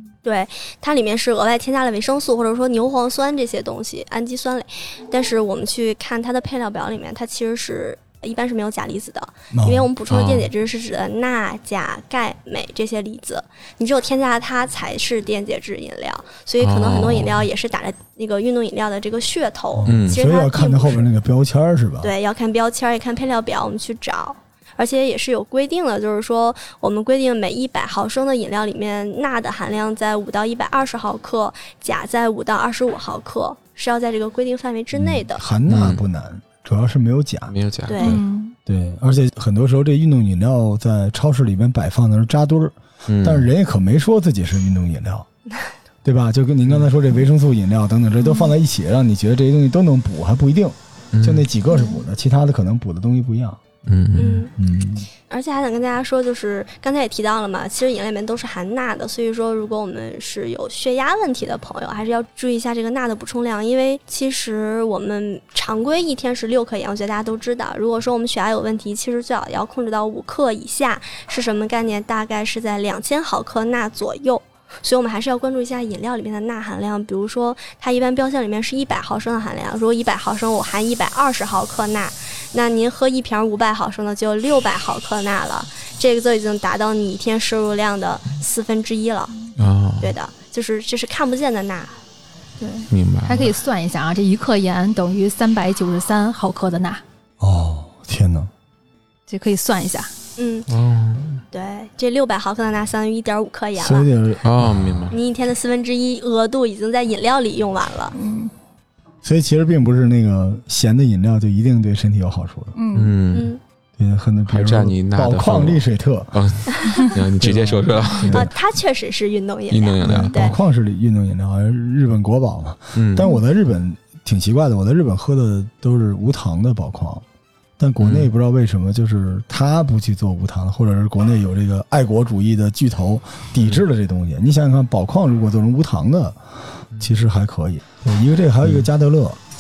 对，它里面是额外添加了维生素或者说牛磺酸这些东西，氨基酸类。但是我们去看它的配料表里面，它其实是一般是没有钾离子的，哦因为我们补充的哦电解质是指的钠、钾、钙、镁这些离子，你只有添加了它才是电解质饮料。所以可能很多饮料也是打着那个运动饮料的这个噱头，嗯其哦所实以它要看并它不后是面那个标签儿是吧？，对，要看标签儿，也看配料表，我们去找。而且也是有规定的，就是说我们规定每一百毫升的饮料里面钠的含量在五到一百二十毫克，钾在五到二十五毫克，是要在这个规定范围之内的。含钠不难，主要是没有钾。没有假。哎对嗯，对，而且很多时候这运动饮料在超市里面摆放的是扎堆儿，嗯但是人也可没说自己是运动饮料，对吧？就跟您刚才说这维生素饮料等等，这都放在一起，让你觉得这些东西都能补，还不一定，就那几个是补的，其他的可能补的东西不一样。嗯嗯嗯，嗯，而且还想跟大家说，就是刚才也提到了嘛，其实饮料里面都是含钠的，所以说如果我们是有血压问题的朋友，还是要注意一下这个钠的补充量，因为其实我们常规一天是六克盐，我觉得大家都知道。如果说我们血压有问题，其实最好要控制到五克以下，是什么概念？大概是在两千毫克钠左右。所以，我们还是要关注一下饮料里面的钠含量。比如说，它一般标签里面是一百毫升的含量，如果一百毫升我含一百二十毫克钠，那您喝一瓶五百毫升的就六百毫克钠了，这个就已经达到你一天摄入量的四分之一了。哦，对的，就是这是看不见的钠。对，明白了。还可以算一下啊，这一克盐等于三百九十三毫克的钠，哦，天哪，这可以算一下。嗯，哦对，这六百毫克的钠相当于一点五克盐所以了。得哦，明白。你一天的四分之一额度已经在饮料里用完了。所以其实并不是那个咸的饮料就一定对身体有好处的，嗯，嗯，嗯，对，很多比还如占你钠的宝矿份额嗯力水特，哦，你直接说出来。啊对，它确实是运动饮运料。动饮料，宝矿是运动饮料，好像日本国宝嘛。嗯，但我在日本挺奇怪的，我在日本喝的都是无糖的宝矿，但国内嗯不知道为什么，就是他不去做无糖的，或者是国内有这个爱国主义的巨头抵制了这东西。嗯你想想看，宝矿如果做成无糖的，其实还可以。对，一个这个，还有一个加德乐。